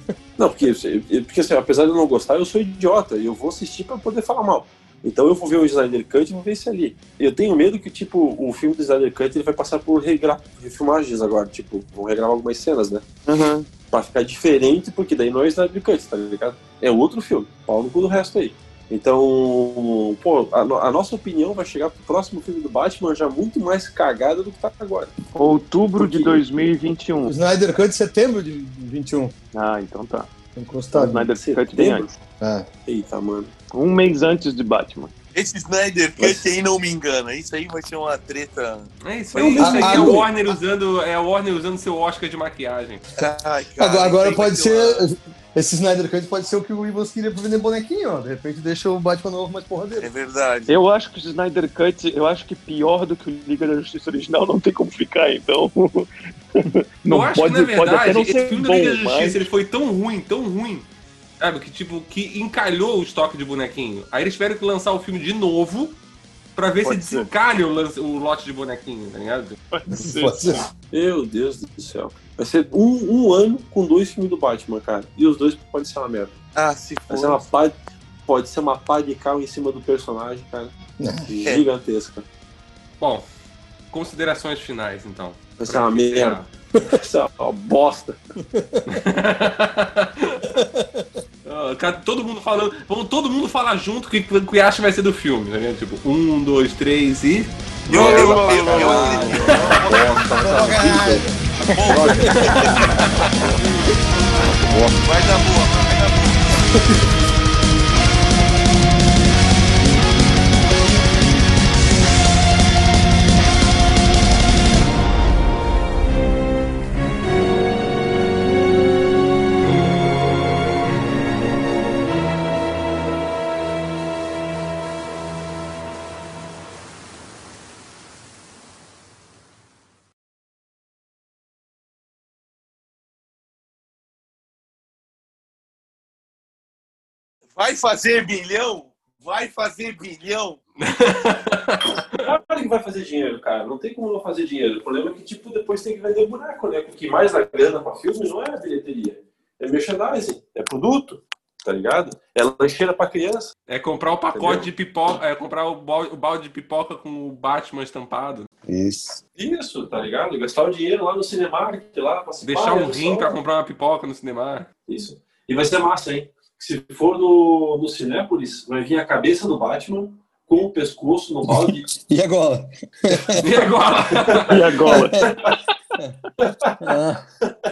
Não, porque, eu- porque assim, apesar de eu não gostar, eu sou idiota e eu vou assistir pra poder falar mal. Então eu vou ver o Snyder Cut e vou ver esse ali. Eu tenho medo que, tipo, o filme do Snyder Cut ele vai passar por regra... refilmagens agora. Tipo, vão regravar algumas cenas, né? Pra ficar diferente, porque daí não é o Snyder Cut, tá ligado? É outro filme. Pau no cu do resto aí. Então, pô, a, a nossa opinião vai chegar pro próximo filme do Batman já muito mais cagada do que tá agora. Outubro de Porque- 2021. O Snyder Cut setembro de 21. Ah, então tá. Tá O Encostado. Snyder? Cut vem antes. É. Eita, mano. Um mês antes de Batman. Esse Snyder Cut aí não me engana, isso aí vai ser uma treta. é isso aí. Isso aí Ah, é ah, o Warner usando, é o Warner usando seu Oscar de maquiagem. Ai, cara, Agora, agora pode ser. Esse Snyder Cut pode ser o que o Evans queria pra vender bonequinho, ó. De repente deixa o Batman novo mais uma- É porradeiro. verdade. Eu acho que o Snyder Cut, eu acho que pior do que o Liga da Justiça original não tem como ficar, então. não eu acho pode, que, na pode até verdade, não esse ser filme bom, do Liga da Justiça mas... ele foi tão ruim, tão ruim, sabe? Que tipo, que encalhou o estoque de bonequinho. Aí eles tiveram que lançar o filme de novo pra ver Pode se ser. desencalha o, lance- o lote de bonequinho, tá ligado? Pode ser. Meu Deus do céu. Vai ser um, um ano com dois filmes do Batman, cara. E os dois podem ser uma merda. Ah, se Vai ser uma for. pá, pode ser uma pá de cal em cima do personagem, cara. Gigantesca. Bom, considerações finais, então. Vai ser uma merda. Vai ser uma bosta. Ah, cara, todo mundo falando. Vamos todo mundo falar junto o que, o que acha que vai ser do filme, tá ligado? Tipo, um, dois, três e. Eu, eu, eu, eu, eu, Vai dar boa, vai dar boa. Vai fazer bilhão? Vai fazer bilhão? Claro que vai fazer dinheiro, cara. Não tem como não fazer dinheiro. O problema é que, tipo, depois tem que vender buraco, né? O que mais dá grana pra filme não é a bilheteria. É merchandising, é produto, tá ligado? É lancheira pra criança. É comprar o pacote de pipoca, é comprar o balde, de pipoca com o Batman estampado. Isso. Isso, tá ligado? Gastar o dinheiro lá no Cinemark, lá pra se Deixar um rim só- pra comprar uma pipoca no cinema. Isso. E vai ser massa, hein? se for no, no Cinépolis, vai vir a cabeça do Batman com o pescoço no balde. e agora? E agora? e agora? ah.